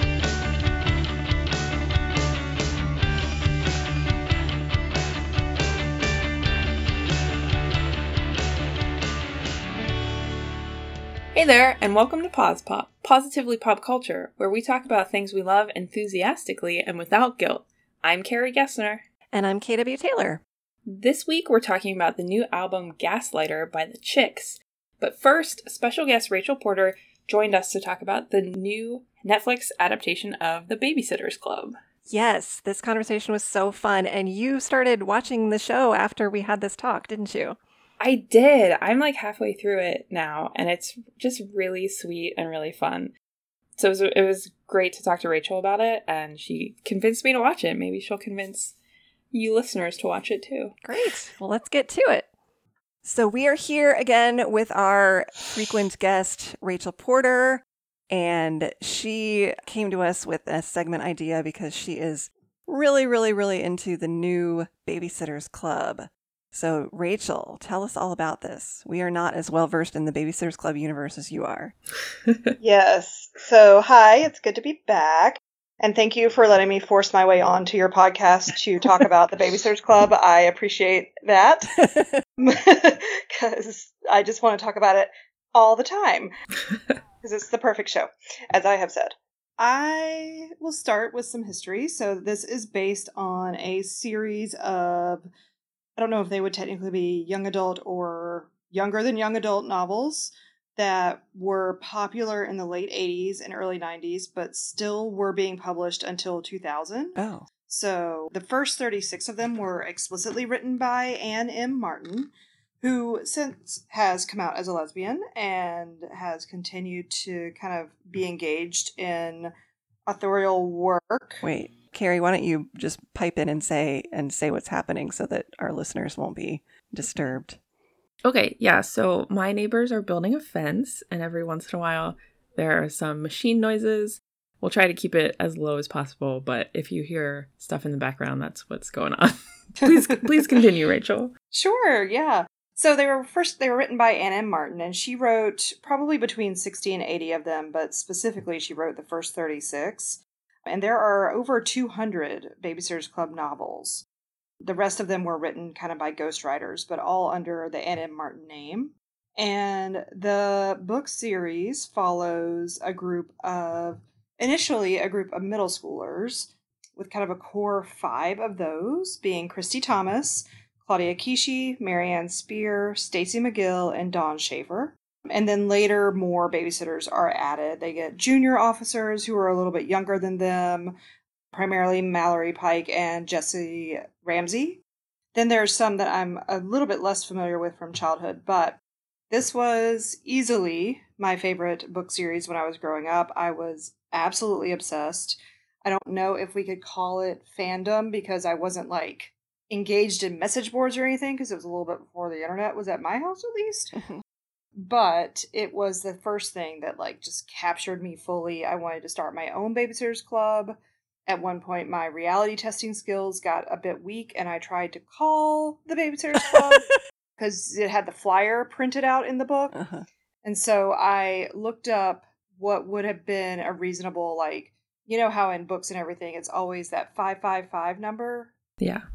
Hey there, and welcome to Pause Pop, Positively Pop Culture, where we talk about things we love enthusiastically and without guilt. I'm Carrie Gessner. And I'm KW Taylor. This week we're talking about the new album Gaslighter by the Chicks. But first, special guest Rachel Porter joined us to talk about the new Netflix adaptation of The Babysitters Club. Yes, this conversation was so fun. And you started watching the show after we had this talk, didn't you? I did. I'm like halfway through it now, and it's just really sweet and really fun. So it was, it was great to talk to Rachel about it, and she convinced me to watch it. Maybe she'll convince you listeners to watch it too. Great. Well, let's get to it. So we are here again with our frequent guest, Rachel Porter. And she came to us with a segment idea because she is really, really, really into the new Babysitters Club. So, Rachel, tell us all about this. We are not as well versed in the Babysitters Club universe as you are. yes. So, hi, it's good to be back. And thank you for letting me force my way onto your podcast to talk about the Babysitters Club. I appreciate that because I just want to talk about it all the time because it's the perfect show, as I have said. I will start with some history. So, this is based on a series of I don't know if they would technically be young adult or younger than young adult novels that were popular in the late 80s and early 90s, but still were being published until 2000. Oh. So the first 36 of them were explicitly written by Anne M. Martin, who since has come out as a lesbian and has continued to kind of be engaged in authorial work. Wait, Carrie, why don't you just pipe in and say and say what's happening so that our listeners won't be disturbed? Okay, yeah. So my neighbors are building a fence, and every once in a while there are some machine noises. We'll try to keep it as low as possible, but if you hear stuff in the background, that's what's going on. please, please continue, Rachel. Sure. Yeah. So they were first they were written by Anne M. Martin, and she wrote probably between sixty and eighty of them, but specifically she wrote the first thirty six. And there are over 200 Babysitters Club novels. The rest of them were written kind of by ghostwriters, but all under the Anne M. Martin name. And the book series follows a group of, initially, a group of middle schoolers, with kind of a core five of those being Kristy Thomas, Claudia Kishi, Marianne Spear, Stacey McGill, and Dawn Schafer. And then later, more babysitters are added. They get junior officers who are a little bit younger than them, primarily Mallory Pike and Jessi Ramsey. Then there's some that I'm a little bit less familiar with from childhood, but this was easily my favorite book series when I was growing up. I was absolutely obsessed. I don't know if we could call it fandom because I wasn't like engaged in message boards or anything because it was a little bit before the internet was at my house at least. but it was the first thing that like just captured me fully. I wanted to start my own babysitters club. At one point, my reality testing skills got a bit weak, and I tried to call the babysitters club because it had the flyer printed out in the book. Uh-huh. And so I looked up what would have been a reasonable, like, you know, how in books and everything, it's always that 555 number. Yeah